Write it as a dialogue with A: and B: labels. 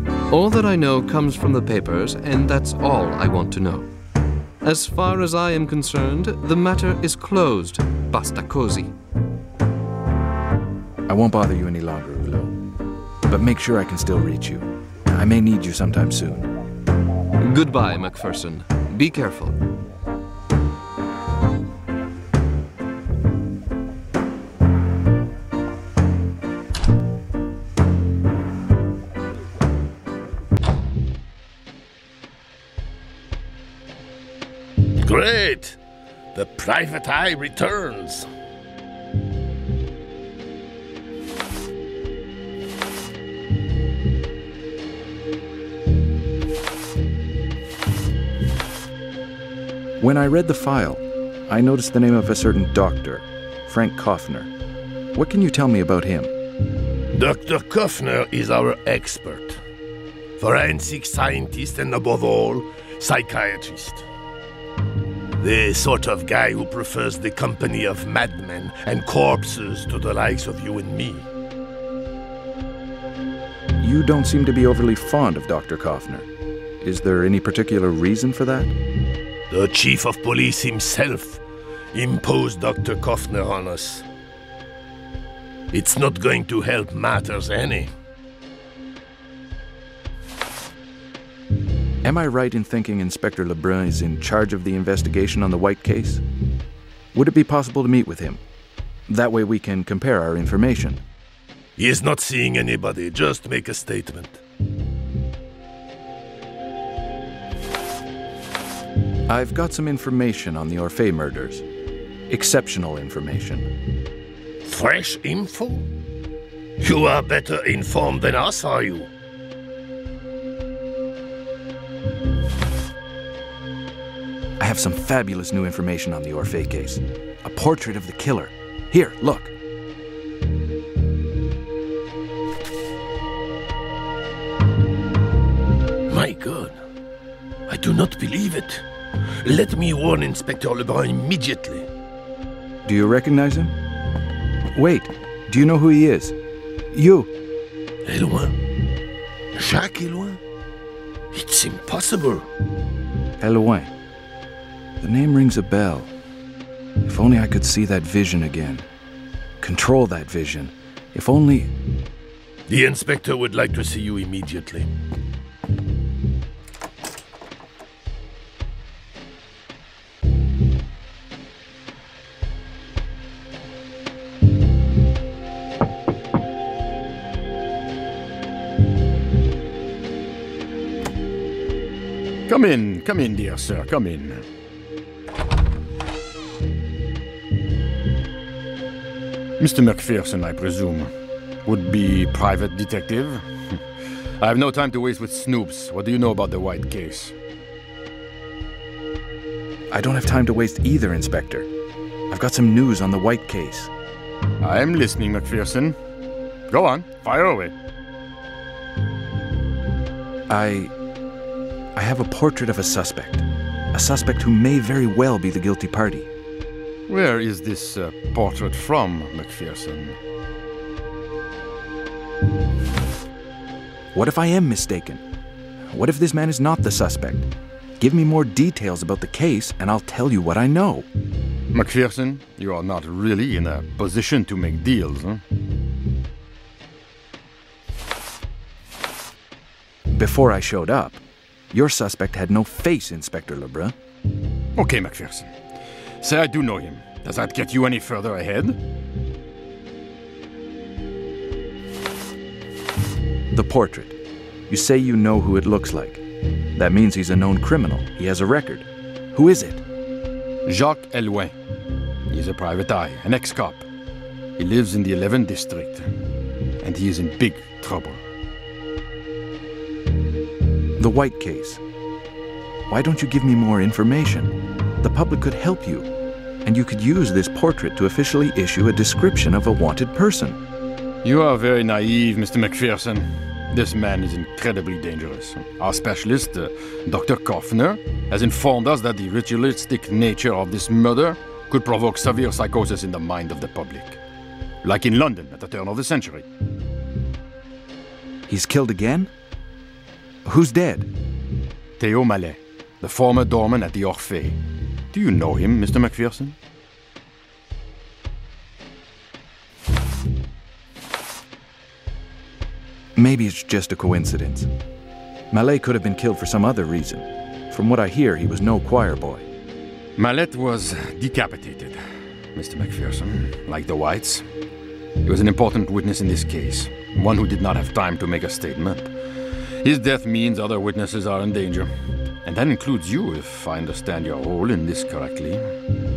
A: All that I know comes from the papers, and that's all I want to know. As far as I am concerned, the matter is closed. Basta così.
B: I won't bother you any longer, Hulot. But make sure I can still reach you. I may need you sometime soon.
A: Goodbye, MacPherson. Be careful.
C: Great! The private eye returns.
B: When I read the file, I noticed the name of a certain doctor, Frank Kaufner. What can you tell me about him?
C: Dr. Kaufner is our expert. Forensic scientist and above all, psychiatrist. The sort of guy who prefers the company of madmen and corpses to the likes of you and me.
B: You don't seem to be overly fond of Dr. Kaufner. Is there any particular reason for that?
C: The chief of police himself imposed Dr. Kaufner on us. It's not going to help matters any.
B: Am I right in thinking Inspector Lebrun is in charge of the investigation on the White case? Would it be possible to meet with him? That way we can compare our information.
C: He is not seeing anybody, just make a statement.
B: I've got some information on the Orphée murders. Exceptional information.
C: Fresh info? You are better informed than us, are you?
B: I have some fabulous new information on the Orphée case. A portrait of the killer. Here, look.
C: My God. I do not believe it. Let me warn Inspector Lebrun immediately.
B: Do you recognize him? Wait, do you know who he is? You.
C: Eloin? Jacques Eloin? It's impossible.
B: Eloin. The name rings a bell. If only I could see that vision again. Control that vision. If only.
C: The inspector would like to see you immediately.
D: Come in, come in, dear sir, come in. Mr. MacPherson, I presume, would be private detective? I have no time to waste with snoops. What do you know about the White case?
B: I don't have time to waste either, Inspector. I've got some news on the White case.
D: I'm listening, MacPherson. Go on, fire away.
B: I. I have a portrait of a suspect. A suspect who may very well be the guilty party.
D: Where is this uh, portrait from, MacPherson?
B: What if I am mistaken? What if this man is not the suspect? Give me more details about the case, and I'll tell you what I know.
D: MacPherson, you are not really in a position to make deals, huh?
B: Before I showed up, your suspect had no face, Inspector Lebrun.
D: Okay, MacPherson. Say I do know him. Does that get you any further ahead?
B: The portrait. You say you know who it looks like. That means he's a known criminal. He has a record. Who is it?
D: Jacques Eloin. He's a private eye, an ex-cop. He lives in the 11th district, and he is in big trouble.
B: White case. Why don't you give me more information? The public could help you, and you could use this portrait to officially issue a description of a wanted person.
D: You are very naive, Mr. MacPherson. This man is incredibly dangerous. Our specialist, uh, Dr. Kaufner, has informed us that the ritualistic nature of this murder could provoke severe psychosis in the mind of the public. Like in London at the turn of the century.
B: He's killed again? Who's dead?
D: Theo Mallet, the former doorman at the Orphée. Do you know him, Mr. MacPherson?
B: Maybe it's just a coincidence. Mallet could have been killed for some other reason. From what I hear, he was no choir boy.
D: Mallet was decapitated, Mr. MacPherson, like the Whites. He was an important witness in this case, one who did not have time to make a statement. His death means other witnesses are in danger, and that includes you, if I understand your role in this correctly.